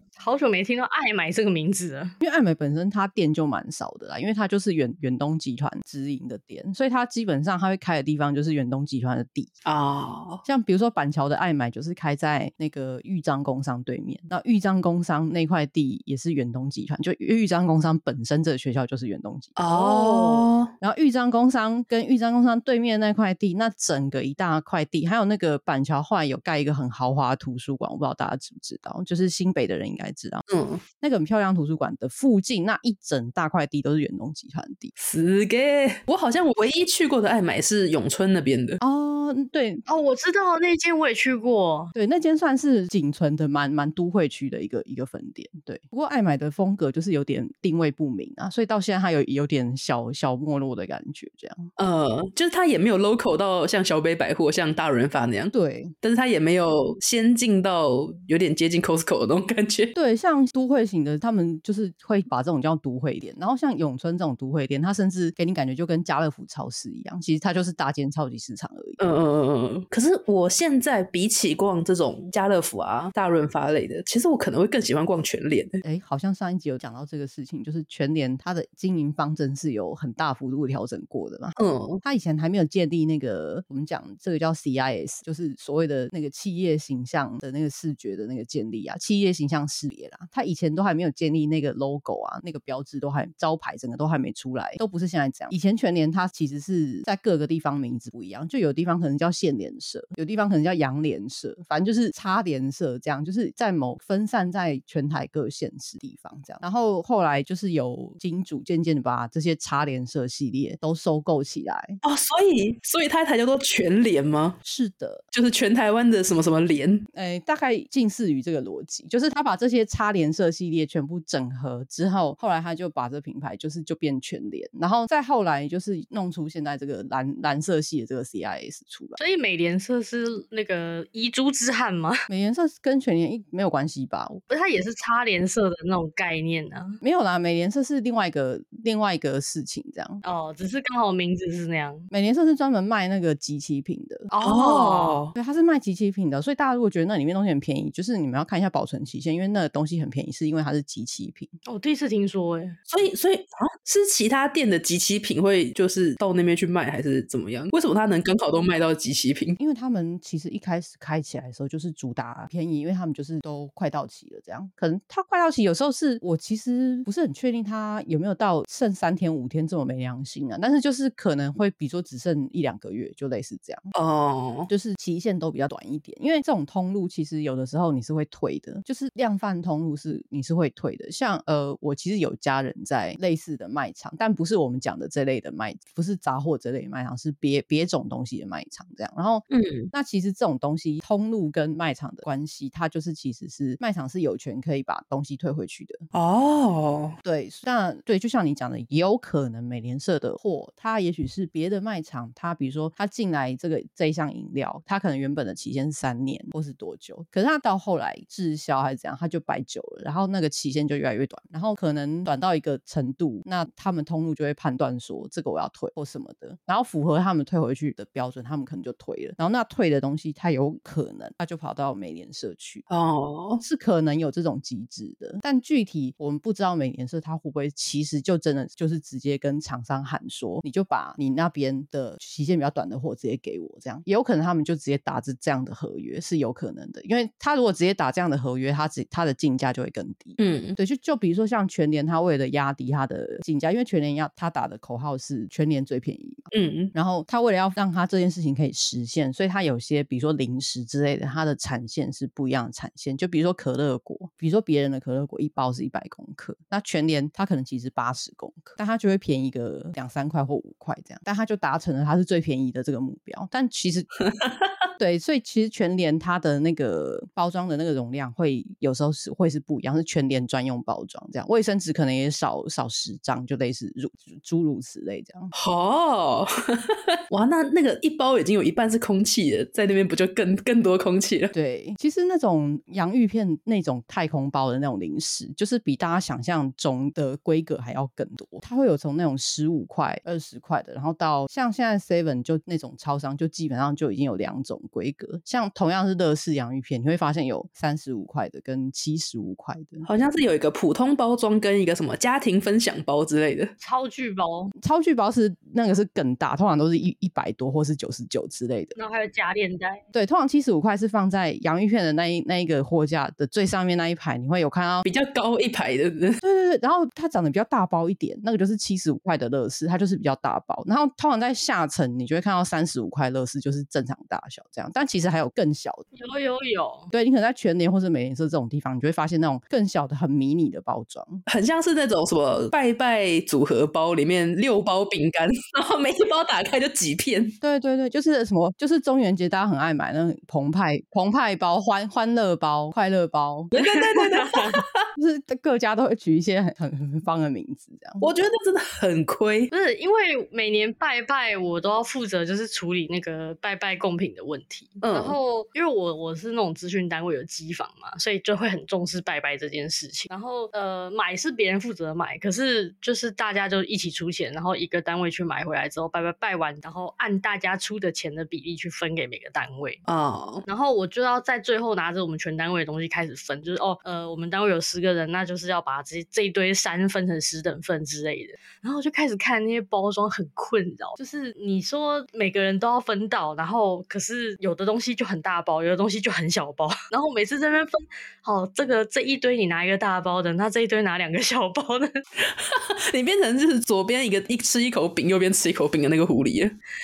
好久没听到爱买这个名字了。因为爱美本身它店就蛮少的啦，因为它就是远远东集团直营的店，所以它基本上它会开的地方就是远东集团的地。哦，像比如说板桥的爱买就是开在那个豫章工商对面，那豫章工商那块地也是远东集团，就豫章工商本身这个学校就是远东集团。哦，然后豫章工商跟豫章工商对面那块地，那整个一大块地，还有那个板桥后来有盖一个很豪华的图书馆，我不知道大家知不知道，就是新北的人应该知道，嗯，那个很漂亮图书馆的附近那一整大块地都是远东集团的地。死给！我好像唯一去过的爱买是永春那边的。哦，对，哦，我知道那间我也去过，对，那间算是仅存的蛮蛮都会区的一个一个分店。对，不过爱买的风格就是有点定位不明啊，所以到现在它有有点小小没落的感觉。这样，呃，就是它也没有 local 到像小北百货、像大润发那样，对但是它也没有先进到有点接近 Costco 的那种感觉。对，像都会型的，他们就是会把这种叫都会店，然后像永春这种都会店，它甚至给你感觉就跟家乐福超市一样，其实它就是大间超级市场而已。嗯嗯嗯嗯嗯。可是我现在比起逛这种家乐福啊、大润发类的，其实我可能会更喜欢逛全联。哎，好像上一集有讲到这个事情，就是全联它的经营方针是有很大幅度调整过的嘛。嗯，他以前还没有建立那个我们讲这个叫 CIS，就是所谓的那个企业形象的那个视觉的那个建立啊，企业形象识别啦。他以前都还没有建立那个 logo 啊，那个标志都还招牌整个都还没出来，都不是现在这样。以前全联它其实是在各个地方名字不一样，就有地方可能叫县联社，有地方可能叫洋联社，反正就是差联社这样，就是在某分散在全台各县市地方这样。然后后来就是有金主渐渐的把这些差联社系列都收购起来，哦，所以所以它才叫做全联吗？是的，就是全台湾的什么什么联？诶，大概近似于这个逻辑，就是他把这些差联社系列全部整合之后，后来他就把这品牌就是就变全联，然后再后来就是弄出现在这个蓝蓝色系的这个 CIS 出来。所以美联社是那个遗珠之憾吗？美联社是跟全联一没有关系吧？不是，它也是差联社的那种概念啊。没有啦，美联社是另外一个另外一个事情这样。哦，只是刚好名字是那样。美联社是专门卖那个集齐品的，哦，对，它是卖集齐品的，所以大家如果觉得那里面东西很便宜，就是你们要看一下保存期限，因为那个东西很便宜，是因为它是集齐品。我第一次听说、欸，哎，所以，所以啊，是其他店的集齐品会就是到那边去卖，还是怎么样？为什么他能刚好都卖到集齐品？因为他们其实一开始开起来的时候就是主打便宜，因为他们就是都快到期了，这样可能它快到期有时候是我其实不是很确定它有没有到剩三天五天这么没良心啊，但是就是可能会比如说只剩一两个月，就类似这样，哦，就是期限都比较短一点，因为这种通路其实有的时候你是会退的，就是量贩贩通路是你是会退的。像呃，我其实有家人在类似的卖场，但不是我们讲的这类的卖，不是杂货这类的卖场，是别别种东西的卖场这样。然后嗯，那其实这种东西通路跟卖场的关系，它就是其实是卖场是有权可以把东西退回去的。哦，对，那对，就像你讲的，也有可能美联社的货，它也许是别的卖场，它比如说它进来这个这一项饮料，它可能原本的期限是三年或是多久，可是它到后来滞销还是怎样，它就摆久了，然后那个期限就越来越短，然后可能短到一个程度，那他们通路就会判断说这个我要退或什么的，然后符合他们退回去的标准，他们可能就退了，然后那退的东西，它有可能它就跑到美联社去，哦，是可能有这种机制的，但具体我们不知道美联社它会不会其实就真的就是直接跟厂商喊说，你就把你那边的期限比较短的货直接给我，这样也有可能他们就直接打这这样的合约是有可能的，因为他如果直接打这样的合约，他只他的进价就会更低。嗯，对，就就比如说像全联，他为了压低它的进价，因为全联要他打的口号是全联最便宜嘛，嗯，然后他为了要让他这件事情可以实现，所以他有些比如说零食之类的，它的产线是不一样的产线。就比如说可乐果，比如说别人的可乐果一包是一百公克，那全联它可能其实八十公克，但它就会便宜个两三块或五块这样，但它就达成了它是最便宜的这个目标。但其实。对，所以其实全联它的那个包装的那个容量会有时候是会是不一样，是全联专用包装这样，卫生纸可能也少少十张，就类似如诸如此类这样。好， 哇，那那个一包已经有一半是空气了，在那边不就更更多空气了？对，其实那种洋芋片那种太空包的那种零食，就是比大家想象中的规格还要更多。它会有从那种十五块、二十块的，然后到像现在 Seven 就那种超商，就基本上就已经有两种规格。像同样是乐事洋芋片，你会发现有三十五块的跟七十五块的。好像是有一个普通包装跟一个什么家庭分享包之类的。超巨包，超巨包是那个是更大，通常都是一一百多或是九十九之类的。然后还有假链带，对，通常七十五块是放在洋芋片的那一那一个货架的最上面那一排，你会有看到比较高一排的，对对对，然后它长得比较大包一点，那个就是七十五块的乐事，它就是比较大包。然后通常在下层，你就会看到三十五块乐事，就是正常大小这样。但其实还有更小的，有有有，对你可能在全联或是美联社这种地方，你就会发现那种更小的、很迷你的包装。很像是那种什么拜拜组合包里面六包饼干，然后每一包打开就几片。对对对，就是什么，就是中元节大家很爱买那种澎湃澎湃包、欢欢乐包、快乐包，对对对对对， 就是各家都会取一些很很很方的名字这样。我觉得真的很亏。不是因为每年拜拜我都要负责就是处理那个拜拜贡品的问题，然嗯，后因为我我是那种资讯单位有机房嘛，所以就会很重视拜拜这件事情。然后呃，买是别人负责买，可是就是大家就一起出钱，然后一个单位去买回来之后拜拜拜完，然后按大家出的钱的比例去分给每个单位。哦，然后我就要在最后拿着我们全单位的东西开始分，就是哦，呃，我们单位有十个人，那就是要把这这一堆山分成十等份之类的。然后我就开始看那些包装，很困扰。就是你说每个人都要分到，然后可是有的东西就很大包，有的东西就很小包。 然后每次这边分，好、这个这一堆你拿一个大包的，那这一堆拿两个小包的，你变成就是左边一个一吃一口饼，右边吃一口饼的那个狐狸了。